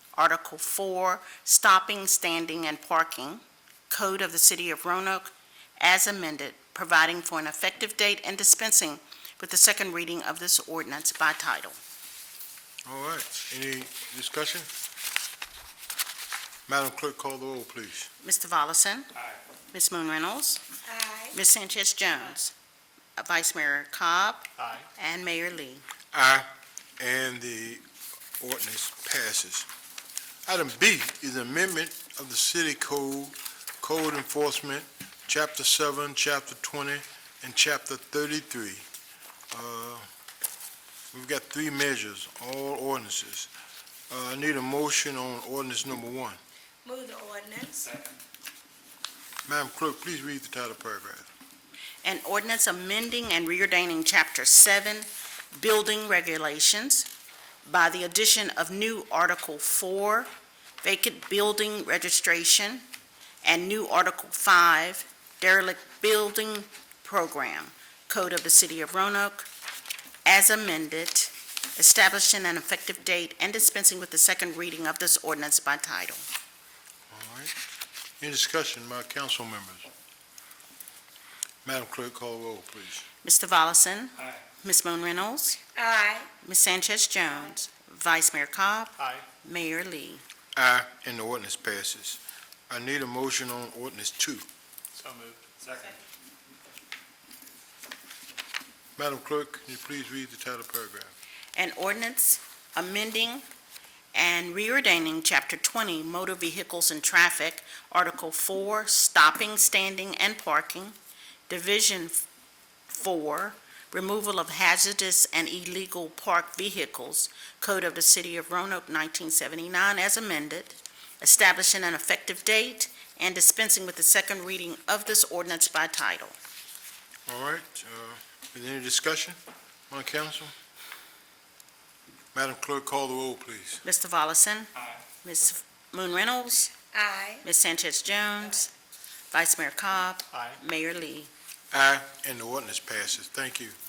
Article four, stopping, standing, and parking, Code of the City of Roanoke, as amended, providing for an effective date and dispensing with the second reading of this ordinance by title. All right, any discussion? Madam Clerk, call the roll, please. Mr. Volleson? Aye. Ms. Moon Reynolds? Aye. Ms. Sanchez Jones? Uh, Vice Mayor Cobb? Aye. And Mayor Lee. Aye, and the ordinance passes. Item B is amendment of the City Code, Code Enforcement, Chapter 7, Chapter 20, and Chapter 33. Uh, We've got three measures, all ordinances. Uh, I need a motion on ordinance number one. Move the ordinance. Madam Clerk, please read the title paragraph. An ordinance amending and reordaining Chapter 7 Building Regulations by the addition of new Article 4 Vacant Building Registration and new Article 5 Derelict Building Program Code of the City of Roanoke as amended, establishing an effective date and dispensing with the second reading of this ordinance by title. All right. Any discussion, my council members? Madam Clerk, call the roll, please. Mr. Volleson? Aye. Ms. Moon Reynolds? Aye. Ms. Sanchez Jones. Vice Mayor Cobb. Aye. Mayor Lee. Aye, and the ordinance passes. I need a motion on ordinance two. So moved. Second. Madam Clerk, can you please read the title paragraph? An ordinance amending and reordaining Chapter 20 Motor Vehicles and Traffic, Article 4, Stopping, Standing, and Parking, Division 4, Removal of Hazardous and Illegal Parked Vehicles, Code of the City of Roanoke, 1979, as amended, establishing an effective date and dispensing with the second reading of this ordinance by title. All right, uh, is there any discussion on council? Madam Clerk, call the roll, please. Mr. Volleson? Aye. Ms. Moon Reynolds? Aye. Ms. Sanchez Jones? Vice Mayor Cobb? Aye. Mayor Lee? Aye, and the ordinance passes. Thank you.